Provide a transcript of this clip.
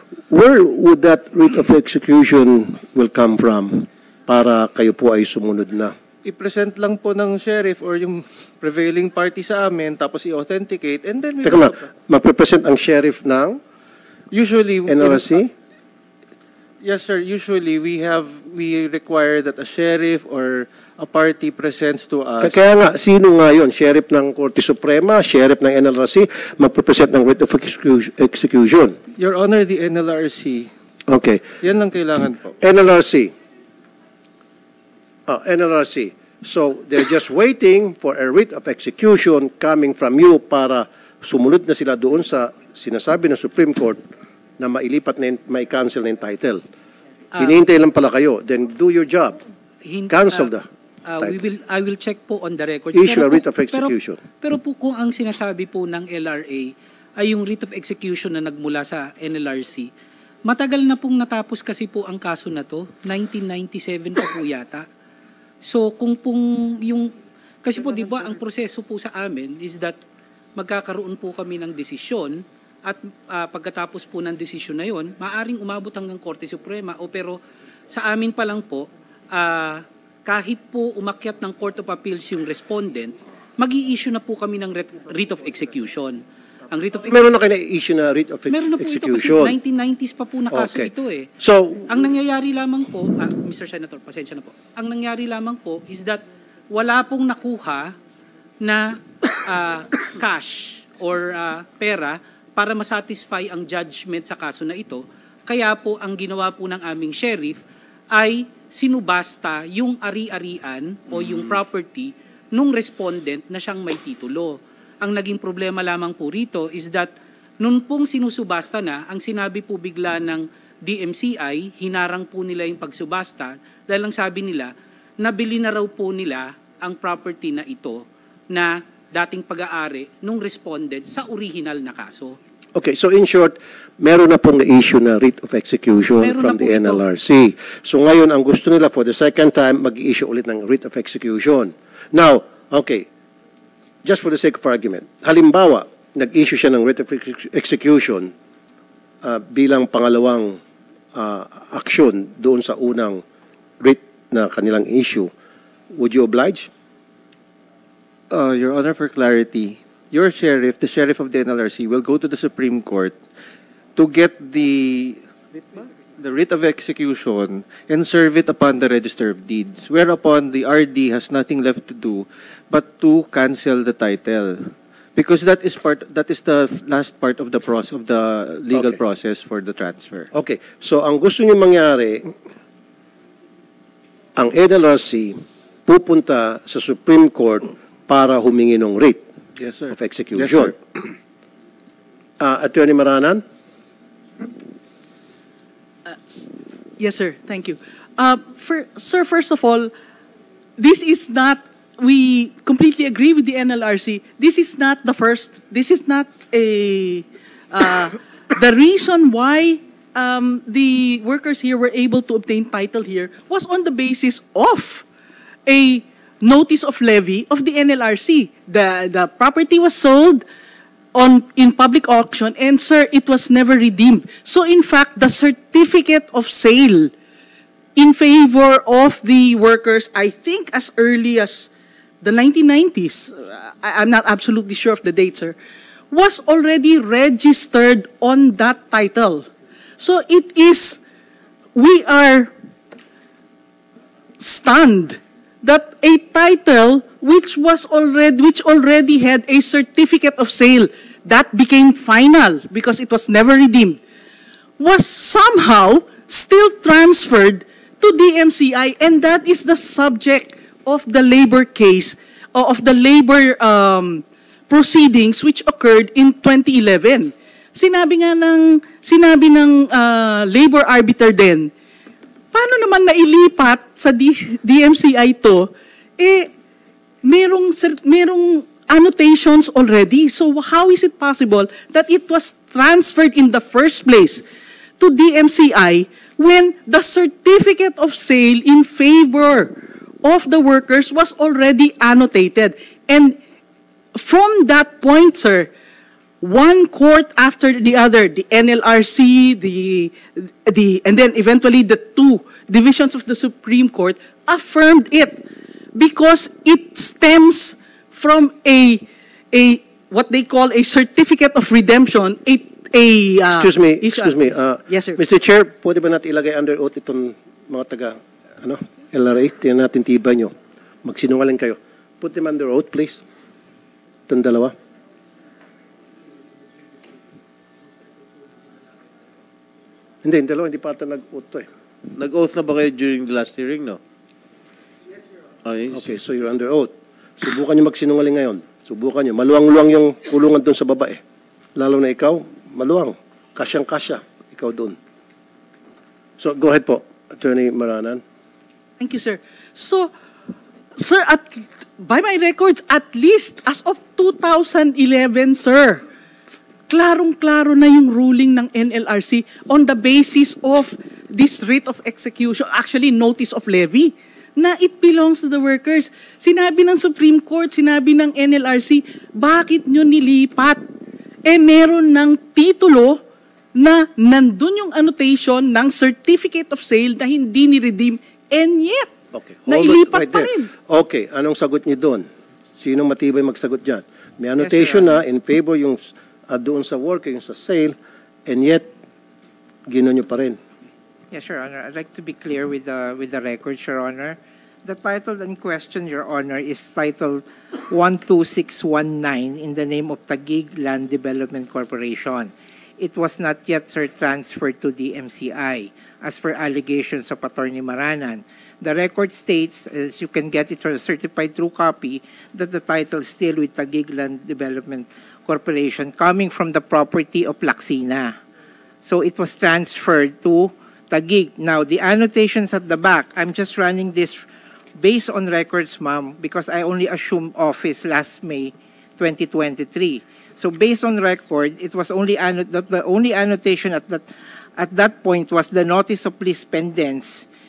Where would that writ of execution will come from para kayo po ay sumunod na? I-present lang po ng sheriff or yung prevailing party sa amin, tapos i-authenticate, and then we Teka lang, magpe-present ang sheriff ng Usually, in- NRC? Yes, sir. Usually, we have, we require that a sheriff or a party presents to us. Kaya nga, sino nga yun? Sheriff ng Korte Suprema, sheriff ng NLRC, magpe-present ng writ of execu- execution. Your Honor, the NLRC, Okay. yan lang kailangan po. NLRC. Oh, NLRC. So, they're just waiting for a writ of execution coming from you para sumunod na sila doon sa sinasabi ng Supreme Court na mailipat na, yung- may cancel na yung title. Hinihintay lang pala kayo. Then do your job. Hin- Cancel ah, the ah, we will I will check po on the records. Issue a Pero writ po- of execution. Pero, pero po kung ang sinasabi po ng LRA ay yung writ of execution na nagmula sa NLRC, matagal na pong natapos kasi po ang kaso na to, 1997 pa po yata. So kung pong yung kasi po 'di ba ang proseso po sa amin is that magkakaroon po kami ng desisyon at ah, pagkatapos po ng desisyon na yon, maaring umabot hanggang Korte Suprema o pero sa amin pa lang po ah, kahit po umakyat ng Court of Appeals yung respondent, mag issue na po kami ng writ- of execution. Ang writ of Meron na kayo na-issue na writ of ex- Meron na po ito kasi execution. 1990s pa po na kaso Okay. ito eh. So, Ang nangyayari lamang po, ah, Mr. Senator, pasensya na po. Ang nangyayari lamang po is that wala pong nakuha na ah, cash or ah, pera para masatisfy ang judgment sa kaso na ito. Kaya po ang ginawa po ng aming sheriff ay sinubasta yung ari-arian o yung property nung respondent na siyang may titulo. Ang naging problema lamang po rito is that Noon pong sinusubasta na, ang sinabi po bigla ng DMCI, hinarang po nila yung pagsubasta dahil ang sabi nila, nabili na raw po nila ang property na ito na dating pag-aari nung respondent sa original na kaso. Okay, so in short, meron na pong issue na writ of execution Meron from the ito. NLRC. So ngayon, ang gusto nila for the second time, mag-issue ulit ng writ of execution. Now, okay, just for the sake of argument, halimbawa, nag-issue siya ng writ of ex- execution ah, bilang pangalawang ah, aksyon doon sa unang writ na kanilang issue, would you oblige? Uh, Your Honor, for clarity, your sheriff, the sheriff of the NLRC, will go to the Supreme Court to get the the writ of execution and serve it upon the Register of Deeds, whereupon the RD has nothing left to do but to cancel the title. Because that is part that is the last part of the process of the legal Okay. process for the transfer. Okay, so ang gusto niyo mangyari, ang NLRC pupunta sa Supreme Court para humingi ng writ Yes, sir. of execution. Yes, sir. Ah, Attorney Maranan? Yes, sir. Thank you. Uh, for, sir, first of all, this is not, we completely agree with the NLRC. This is not the first, this is not a, uh, the reason why um, the workers here were able to obtain title here was on the basis of a notice of levy of the NLRC. The, the property was sold on in public auction and sir it was never redeemed so in fact the certificate of sale in favor of the workers i think as early as the 1990s uh, I, i'm not absolutely sure of the date sir was already registered on that title so it is we are stunned that a title which was already which already had a certificate of sale that became final because it was never redeemed was somehow still transferred to DMCI and that is the subject of the labor case uh, of the labor um, proceedings which occurred in 2011. Sinabi nga ng sinabi ng ah, labor arbiter din, paano naman nailipat sa D- DMCI to eh merong merong annotations already. So how is it possible that it was transferred in the first place to DMCI when the certificate of sale in favor of the workers was already annotated? And from that point, sir, one court after the other, the NLRC, the, the, and then eventually the two divisions of the Supreme Court affirmed it because it stems from a, a, what they call a certificate of redemption, a, a, uh, Excuse me, issue- excuse me. uh, Yes, sir. Mr. Chair, pwede ba natin ilagay under oath itong mga taga, ano, LRA? Tingnan natin tibay nyo. Magsinungaling kayo. Put them under oath, please. Itong dalawa. Hindi, yung dalawa, hindi pa ata nag-oath eh. Nag-oath na ba kayo during the last hearing, no? Yes, Sir Okay, so you're under oath. Subukan nyo magsinungaling ngayon. Subukan nyo. Maluwang-luwang yung kulungan doon sa baba eh. Lalo na ikaw, maluwang. Kasyang-kasya. Ikaw doon. So, go ahead po, Attorney Maranan. Thank you, sir. So, sir, at, by my records, at least as of 2011, sir, klarong-klaro na yung ruling ng NLRC on the basis of this writ of execution, actually notice of levy, na it belongs to the workers. Sinabi ng Supreme Court, sinabi ng NLRC, bakit nyo nilipat? Eh meron ng titulo na nandun yung annotation ng certificate of sale na hindi ni-redeem and yet, Okay. na hold it ilipat right pa there. rin. Okay, anong sagot niyo doon? Sinong matibay magsagot dyan? May annotation na in favor yung uh, doon sa worker, yung sa sale, and yet, gino nyo pa rin. Yes, Your Honor. I'd like to be clear with the, with the records, Your Honor. The title in question, Your Honor, is titled 12619 in the name of Taguig Land Development Corporation. It was not yet, sir, transferred to the MCI as per allegations of Attorney Maranan. The record states, as you can get it from a certified true copy, that the title is still with Taguig Land Development Corporation coming from the property of Laxina. So it was transferred to Taguig. Now, the annotations at the back, I'm just running this based on records, ma'am, because I only assumed office last May 2023. So based on record, it was only the only annotation at that at that point was the notice of lease pendants